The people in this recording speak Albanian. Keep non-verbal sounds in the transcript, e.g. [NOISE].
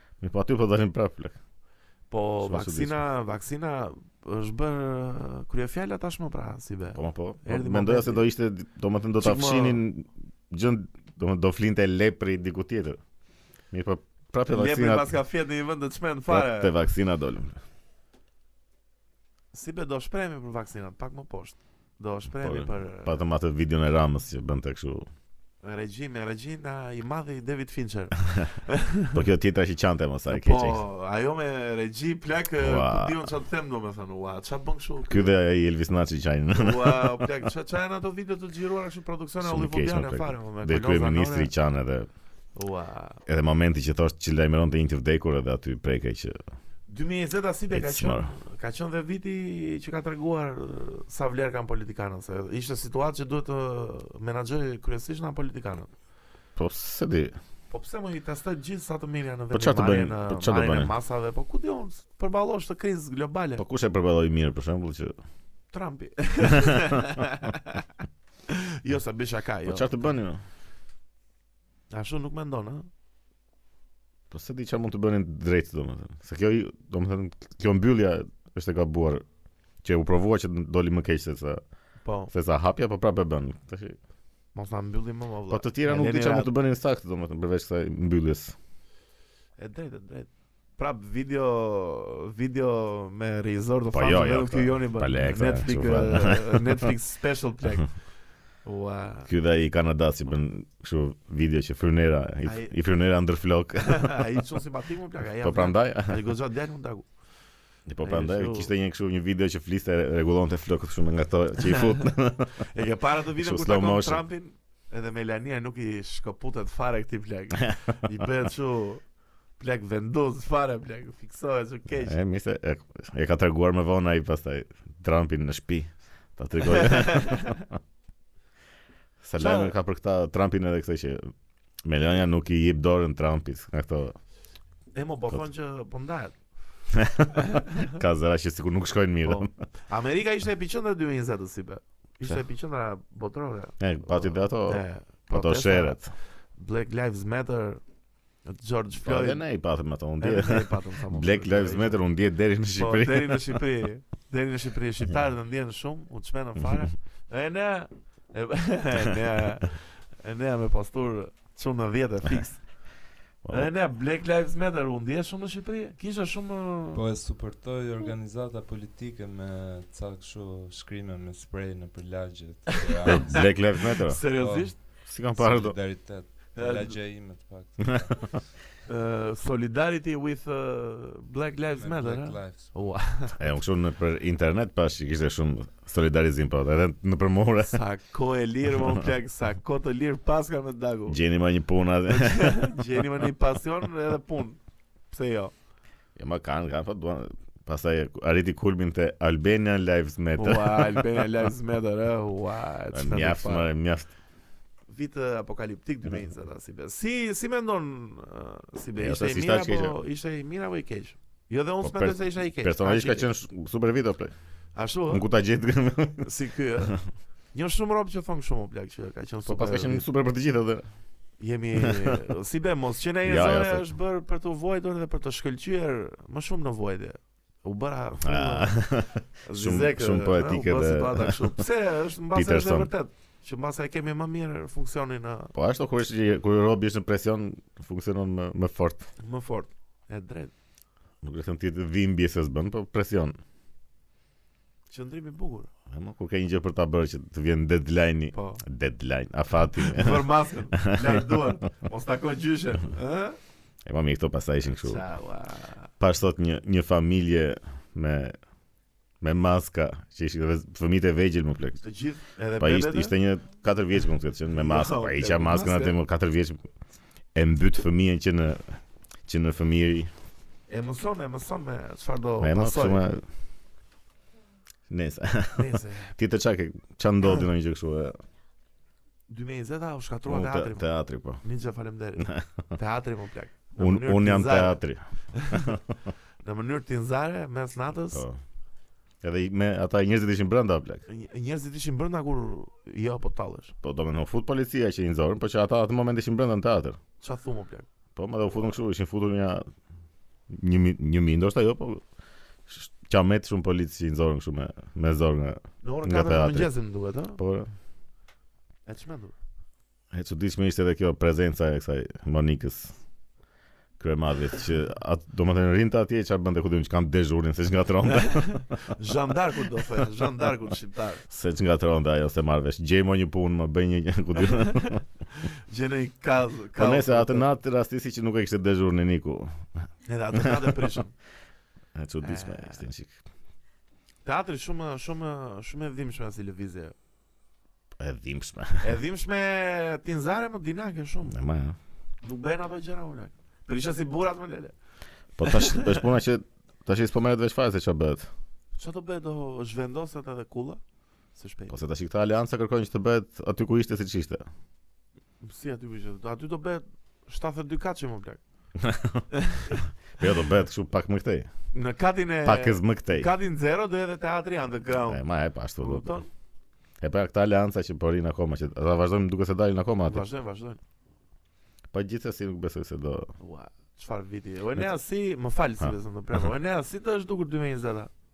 Mirë, po aty po dalim prapë plak. po Shumë vaksina, vaksina është bër kryefjala tashmë pra si be. Po ma po. po, Erdhi Mendoja momenti. se do ishte, domethënë do ta Qik ma- fshinin gjën, domethënë do flinte lepri diku tjetër. Mirë, po prapë Lepri vaksina. pas ka fjet në një vend të çmend prapë Po, Te fare. vaksina dolëm. Si be do shprehemi për vaksinat pak më poshtë. Do shprehemi Po, për Patëm atë videon e Ramës që bënte kështu regjim, regjina i madhi David [LAUGHS] Fincher. Po kjo tjetra që qante mos sa e keq. e. Po, ajo me regji plak, eh, Ua. ku diun çfarë të them domethënë, ua, çfarë bën kështu? Ky dhe ai Elvis Naçi qajnë. Ua, plak, çfarë çfarë janë ato video të xhiruara kështu produksione Shumë keq, hollywoodiane më plak. fare më me Dhe kolon kryeministri zanore. qan edhe Ua. edhe momenti që thoshtë që lajmëron të një të vdekur edhe aty prekej që 2020 asite ka It's qenë ka qenë dhe viti që ka treguar eh, sa vlerë kanë politikanët, se ishte situatë që duhet të menaxhoj kryesisht na politikanët. po se di. Po pse më i testoj gjithë sa të mirë janë në Po çfarë të vendmarrjen, bëjnë? eh, Po çfarë do marrjen e bënin? masave, po ku diun, përballosh të krizë globale. Po kush e përballoi mirë për shembull që Trumpi. [LAUGHS] jo sa bëj shaka, po jo. çfarë të bënin? o? Ashtu nuk mendon, ha? Po se di çfarë mund të bënin drejt domethënë. Se kjo i- domethënë kjo mbyllja është e gabuar që u provua që doli më keq se sa Po, se sa hapja, po prapë e bën. Tash i- mos na mbyllim më, vëlla. Po të tjera nuk di çfarë mund të bënin saktë domethënë përveç kësaj mbylljes. E drejtë, e drejtë. Prap video video me Resort of Po, Fun, jo, jo, vetëm ky këta- joni bën. pa lek, ta, Netflix që eh, Netflix special plek. Ua. Ky dhe i Kanadas që bën kështu video që frynera i, Ai- i frynera ndër flok. [LAUGHS] Ai çon simpatik më plak, ai. [LAUGHS] po prandaj, Ai goxha djalë më dagu. po ai prandaj kështu- kishte një kështu një video që fliste rregullonte flokët kështu me nga ato që i [LAUGHS] fut. [LAUGHS] E ke parë atë video Kështu ku slow takon motion. Trumpin edhe Melania nuk i shkëputet fare këtij plak. I bëhet kështu plak vendos fare plak, fiksohet kështu keq. e mirë se e, e ka treguar më vonë ai pastaj Trumpin në shtëpi. Ta tregoj. [LAUGHS] [LAUGHS] Sa Qa- lajme ka për këta Trumpin edhe kësaj që Melania nuk i jep dorën Trumpit nga [LAUGHS] këto E mo po Kot. thonë që po ndahet. ka zëra që sikur nuk shkojnë mirë. Po. Amerika ishte epiqendra 2020 si be. Ishte Qa? epiqendra botërore. [LAUGHS] E pati dhe ato po E, ato protesta, sheret. Black Lives Matter, George Po Floyd. edhe ne i patëm ato, [LAUGHS] unë Edhe dje. ne i patëm sa më Black shumë. Lives Matter unë dje deri në Po, Shqipëri. deri në Shqipëri. Deri në Shqipëri shqiptarët e ndjenë shumë, u [LAUGHS] çmenën fare. E ne e [LAUGHS] ne e ne me postur shumë në 10 e [LAUGHS] fiks. [LAUGHS] Po, E ne Black Lives Matter u ndje shumë në Shqipëri. Kisha shumë Po e suportoj organizata politike me ca kështu shkrime me sprej në përlagje. [LAUGHS] të Tiranës. Black Lives [LAUGHS] Matter. seriozisht Si kam parë do. Solidaritet. e, Lagja ime të pak. e, solidarity with uh, Black Lives Matter. Black ha? Lives. Ua, E unë kështu në për internet pash që kishte shumë solidarizim po edhe në përmore. sa ko e lirë më plak, sa ko të lirë paska me dagu. Gjeni ma një punë atë. [LAUGHS] Gjeni më një pasion edhe punë. Pse jo? Jo ma kanë, kanë po duan pastaj arriti kulmin te Albania Lives Matter. Ua, Albania Lives Matter, eh? ua, E, çfarë Mjaft, fare. më mjaft. Vit eh, apokaliptik 2020 ta si be. Si si mendon eh, si be Ja, Jo, ishte se i si mirë thash që apo ishte i mirë apo i keq? Jo dhe unë Po, s'mendoj pers- se ishte i keq. Personalisht ka Ashtu i qenë sh- super video play. keq. ashtu Unë ku ta [LAUGHS] gjet. ë, si ky. [LAUGHS] ë. Një shumë rob që thon shumë plak që ka qenë Po super. pas ka qenë super për të gjithë atë. [LAUGHS] jemi si be mos që ne Ja, e ja, zore se- është bërë për të vuajtur dhe për të shkëlqyer më shumë në vuajtje. U bëra Ah, shumë- zizek, shumë ë, poetike u bë dhe- situata [LAUGHS] kështu. Pse është mbase është e Peterson. vërtet që mbase e kemi më mirë funksionin eh, ë, Po ashtu kur është kur robi është në presion funksionon më më fort. më fort. E drejtë. Nuk e them ti të dhimbje se s'bën, po presion. Qëndrimi i bukur. E, mo, Kur ka një gjë për ta bërë që të vjen deadline-i. Po. Deadline, afati. Për [LAUGHS] maskën, laj duan, mos takoj gjyshe. eh? Ë? E mami këto pastaj ishin kështu. Çaua. Pash sot një një familje me me maska, që ishin dhe fëmijët e vegjël më plak. Të gjithë edhe Pa ishte ishte një 4 vjeç më këtë qenë me maska, Jo, pa plak, isha me maskën maskë. atë më 4 vjeç e mbyt fëmijën që në që në fëmijëri. e mëson, e mëson me çfarë do Me më pasoj. shumë Nëse Nëse [LAUGHS] ti të çka çan [CLEARS THROAT] ndodhi ndonjë gjë kështu. e, 2020 u shkatrua unë te- teatri. Te, Teatri po. Ninja [LAUGHS] faleminderit. Teatri më plak. Në Un mënyrë un jam tinzare- teatri. Në mënyrë tinzare mes natës. Po. Edhe i- me ata njerëzit ishin brenda plak. nj- Njerëzit ishin brenda kur jo po tallesh. Po do më në fut policia që i nxorën, po që ata atë moment ishin brenda në teatr. Çfarë thu më plak? Po më dhe u futën kështu, ishin futur një një mi- një mi ndoshta jo, po sh- qamet shumë policë që i nxorën kështu me me zor nga. Në orën Nga 4 të teatri. mëngjesit më duhet, ë? Po E çmendur. e çuditshme ishte edhe kjo prezenca e kësaj Monikës. kryemadhit që atë domethënë rinte atje çfarë bënte ku diun që kanë dezhurin se çngatronte, Zhandarkut do thënë, zhandarkut shqiptar. se çngatronte ajo se marr vesh. Gjej më një punë, më bëj një ku diun. Gjene i kazë. Po nëse atë natë rastisi që nuk e kishte dezhurin Niku. Edhe atë natë e prishëm. E çuditshme ishte një çik. Teatri shumë shumë shumë e dhimbshme si lëvizje. E dhimbshme. E dhimbshme tinzare më dinake shumë. E ma. ja. Nuk bën ato gjëra unë. Prisha si burrat më lele. Po tash është puna që tash s'po merret vesh fare se ç'a bëhet. Çfarë do bëhet do zhvendoset edhe kulla? Së Po shpejt. se tash këta alianca kërkojnë që të bëhet aty ku ishte siç ishte. Si aty bëhet? Aty do bëhet 72 kaçe më plak. Po jo do bëhet kështu pak më këtej. Në katin e Pak e më këtej. katin 0 do edhe teatri E po, underground. ma e pa ashtu do. Kupton? E pra këta alianca që po rinë akoma që ata vazhdojnë duke se dalin akoma aty. Vazhdojmë, vazhdojmë. Po gjithsesi nuk besoj se do. Ua, çfarë viti? O ne si, më fal si Ha. besoj të [LAUGHS] prem. O ne si të është dukur 2020-a?